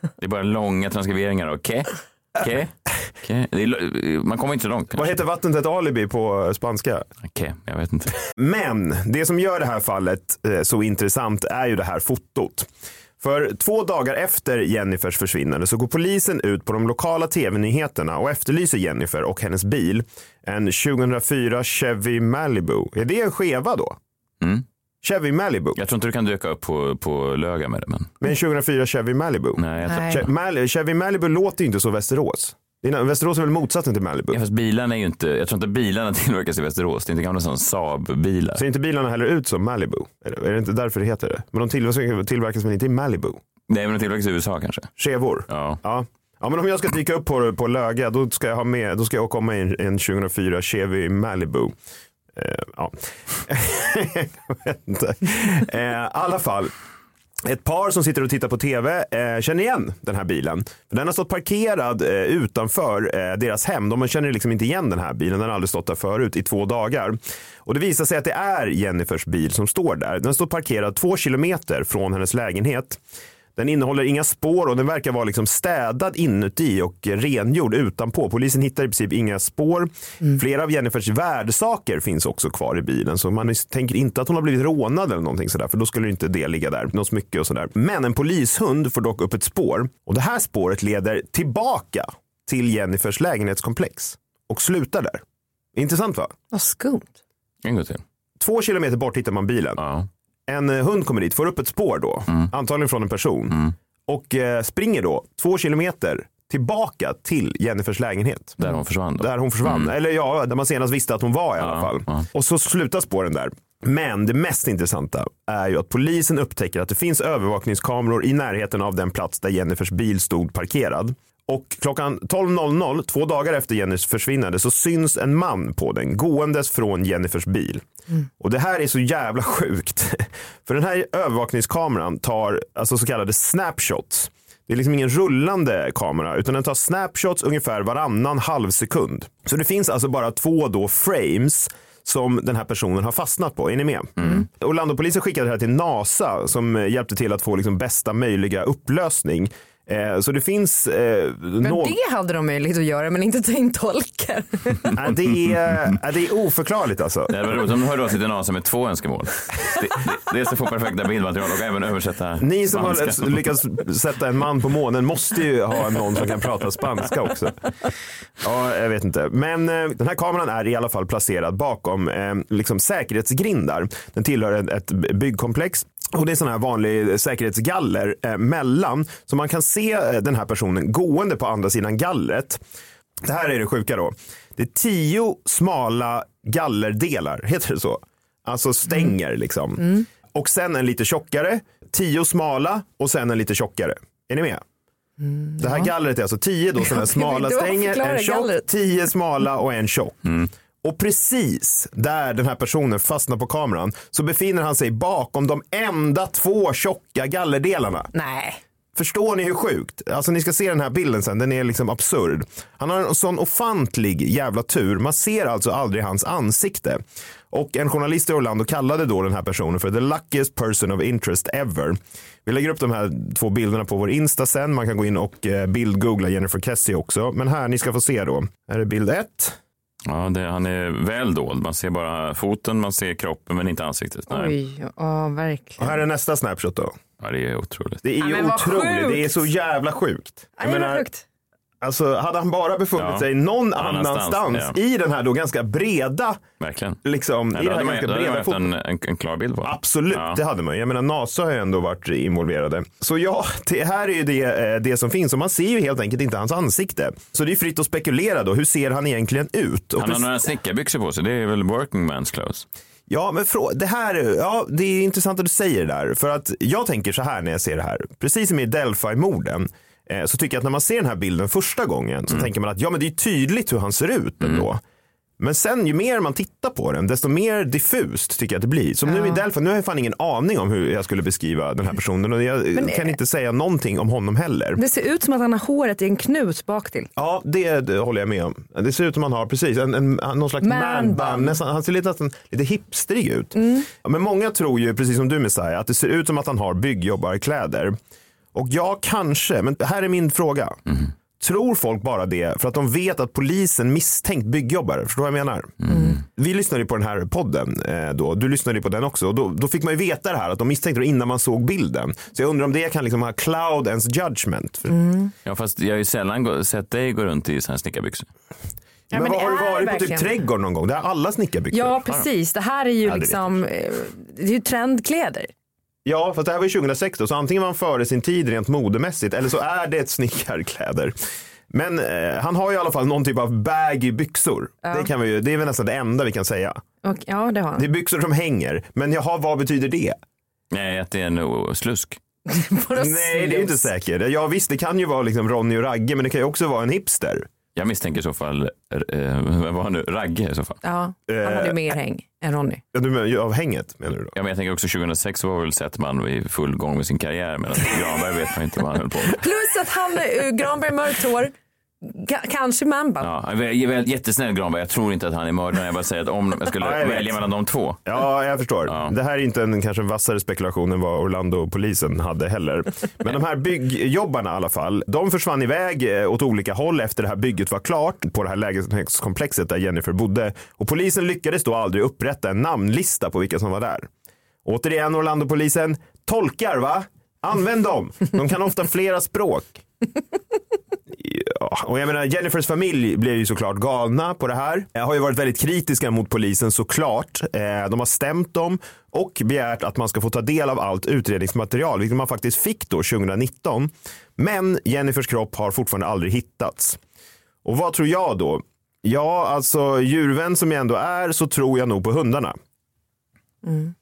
Det är bara långa transkriberingar och ke, ke, ke. Det är, man kommer inte långt. Vad heter vattnet ett alibi på spanska? Ke, jag vet inte. Men det som gör det här fallet eh, så intressant är ju det här fotot. För två dagar efter Jennifers försvinnande så går polisen ut på de lokala tv-nyheterna och efterlyser Jennifer och hennes bil. En 2004 Chevy Malibu. Är det en skeva då? Mm. Chevy Malibu. Jag tror inte du kan dyka upp på, på Löga med det. Men... Med en 2004 Chevy Malibu. Nej. Nej. Che- Mal- Chevy Malibu låter ju inte så Västerås. Västerås är väl motsatsen till Malibu? Ja, fast bilarna är ju inte, jag tror inte bilarna tillverkas i Västerås. Det är inte gamla sån Saab-bilar. Ser inte bilarna heller ut som Malibu? Är det, är det inte därför det heter det? Men de tillverkas, tillverkas väl inte i Malibu? Nej, men de tillverkas i USA kanske. Chevor? Ja. Ja. Ja, men om jag ska dyka upp på, på Löga, då ska jag ha med, då ska jag komma i en, en 2004 Chevy Malibu. Eh, ja. Eh, I. Eh, alla fall. Ett par som sitter och tittar på tv eh, känner igen den här bilen. För den har stått parkerad eh, utanför eh, deras hem. De känner liksom inte igen den här bilen. Den har aldrig stått där förut i två dagar. Och det visar sig att det är Jennifers bil som står där. Den står parkerad två kilometer från hennes lägenhet. Den innehåller inga spår och den verkar vara liksom städad inuti och rengjord utanpå. Polisen hittar i princip inga spår. Flera av Jennifers värdesaker finns också kvar i bilen så man tänker inte att hon har blivit rånad eller någonting sådär för då skulle inte det ligga där. Något smycke och sådär. Men en polishund får dock upp ett spår och det här spåret leder tillbaka till Jennifers lägenhetskomplex och slutar där. Intressant va? Vad skumt. En gång till. Två kilometer bort hittar man bilen. Ja. En eh, hund kommer dit, får upp ett spår då, antagligen från en person och eh, springer då två kilometer tillbaka till Jennifers lägenhet. Där hon försvann då. Där hon försvann. Eller ja, där man senast visste att hon var i alla fall. ja. Och så slutar spåren där. Men det mest intressanta är ju att polisen upptäcker att det finns övervakningskameror i närheten av den plats där Jennifers bil stod parkerad. Och klockan 12.00, två dagar efter Jennifers försvinnande, så syns en man på den gåendes från Jennifers bil. Och det här är så jävla sjukt. För den här övervakningskameran tar alltså så kallade snapshots. Det är liksom ingen rullande kamera utan den tar snapshots ungefär varannan halv sekund. Så det finns alltså bara två då frames som den här personen har fastnat på. Är ni med? Orlandopolisen skickade det här till NASA som hjälpte till att få liksom bästa möjliga upplösning. Eh, Så det finns... Eh, Men det hade de möjlighet att göra men inte ta in tolkar. Det, är, det är oförklarligt alltså. Det var roligt om de hörde sig till NASA med två önskemål. Det- det- Dels att få perfekta bildmaterial och även översätta Ni som har spanska. lyckats sätta en man på månen måste ju ha någon som kan prata spanska också. Ja, jag vet inte. Men eh, den här kameran är i alla fall placerad bakom eh, liksom säkerhetsgrindar. Den tillhör ett, ett byggkomplex. Och det är sån här vanlig säkerhetsgaller eh, mellan. Så man kan se eh, den här personen gående på andra sidan gallret. Det här är det sjuka då. Det är tio smala gallerdelar, heter det så? Alltså stänger liksom. Och sen en lite tjockare, tio smala och sen en lite tjockare. Är ni med? Det här gallret är alltså tio då sådana smala stänger, en tjock, gallret. tio smala och en tjock. Och precis där den här personen fastnar på kameran så befinner han sig bakom de enda två tjocka gallerdelarna. Nej. Förstår ni hur sjukt? Alltså ni ska se den här bilden sen, den är liksom absurd. Han har en sån ofantlig jävla tur. Man ser alltså aldrig hans ansikte. Och en journalist i Orlando kallade då den här personen för the luckiest person of interest ever. Vi lägger upp de här två bilderna på vår Insta sen. Man kan gå in och eh, bildgoogla Jennifer Kessie också. Men här, ni ska få se då. Här är bild ett. Ja, det, han är väl dold. Man ser bara foten, man ser kroppen men inte ansiktet. Nej. Oj, ja Och verkligen. här är nästa snapshot då. Ja, det är otroligt. Det är Ja, ju vad otroligt. sjukt. Det är så jävla sjukt. Ja, det var sjukt. Alltså, hade han bara befunnit Ja. sig någon Annanstans, annanstans ja. i den här då ganska breda, Verkligen. liksom, Nej, i det här man, ganska då hade man breda en, en, en klar bild på. Absolut, Ja. det hade man. Jag menar NASA har ju ändå varit involverade. Så ja, det här är ju det, eh, det som finns och man ser ju helt enkelt inte hans ansikte. Så det är fritt att spekulera då, hur ser han egentligen ut? Och Han har några snickarbyxor på sig. Det är väl working man's clothes. Ja, men det här, ja, det är intressant att du säger det där. För att jag tänker så här när jag ser det här. Precis som i Delphi-morden. Eh, så tycker jag att när man ser den här bilden första gången Mm. så tänker man att ja men det är tydligt hur han ser ut ändå. Men sen ju mer man tittar på den desto mer diffust tycker jag att det blir. Som nu i Delphi, nu har jag fan ingen aning om hur jag skulle beskriva den här personen och jag Men, kan eh, inte säga någonting om honom heller. Det ser ut som att han har håret i en knut bak till. Ja, det, det håller jag med om. Det ser ut som han har precis en, en, någon slags Man man. Nästan, han ser lite, nästan, lite hipstrig ut. Mm. Ja, men många tror ju, precis som du Messiah, att det ser ut som att han har byggjobbarkläder. Och ja, kanske, men här är min fråga. Tror folk bara det för att de vet att polisen misstänkt byggjobbare? Förstår du vad jag menar? Vi lyssnade ju på den här podden eh, då. Du lyssnade ju på den också. Och då, då fick man ju veta det här att de misstänkte det innan man såg bilden. Så jag undrar om det kan liksom ha cloud ens judgment. För, Ja, fast jag har ju sällan sett dig gå runt i såna här snickarbyxor. Ja, men men har du är varit på typ verkligen- trädgård någon gång? Det har alla snickarbyxor. Ja, precis. Det här är ju Ja, liksom, eh, det är ju trendkläder. Ja, fast det här var ju 2006 då, så antingen var han före sin tid rent modemässigt eller så är det ett snickarkläder. Men eh, han har ju i alla fall någon typ av baggy byxor. Ja. Det, kan vi ju, det är väl nästan det enda vi kan säga. Och, ja, det har han. Det är byxor som hänger. Men jaha, vad betyder det? Nej, att det är en oh, slusk. Nej, det är ju inte säkert. Ja visst, det kan ju vara liksom Ronny och Ragge, men det kan ju också vara en hipster. Jag misstänker i så fall, eh, vad var han nu, Ragge i så fall. Ja, han hade ju mer häng än Ronny. Ja, du menar, av hänget menar du då? Ja, men jag tänker också 2006 var väl Settman i full gång med sin karriär, men Granberg vet man inte vad han höll på med. Plus att han, uh, Granberg mörkt hår, kanske manbun. Ja, jag är väl jättesnäll Granberg, jag tror inte att han är mördaren. Jag bara säger att om jag skulle Ja, välja mellan de två. Ja, jag förstår. Det här är inte en kanske en vassare spekulation än vad Orlando-polisen hade heller. Men de här byggjobbarna i alla fall, de försvann iväg eh, åt olika håll efter det här bygget var klart på det här lägenhetskomplexet där Jennifer bodde. Och polisen lyckades då aldrig upprätta en namnlista på vilka som var där. Återigen Orlando-polisen, tolkar va? Använd dem! De kan ofta flera språk. Och jag menar Jennifers familj blev ju såklart galna på det här. Jag har ju varit väldigt kritiska mot polisen såklart. Eh, De har stämt dem och begärt att man ska få ta del av allt utredningsmaterial, vilket man faktiskt fick då 2019. Men Jennifers kropp har fortfarande aldrig hittats. Och vad tror jag då? Ja, alltså djurvän som jag ändå är så tror jag nog på hundarna.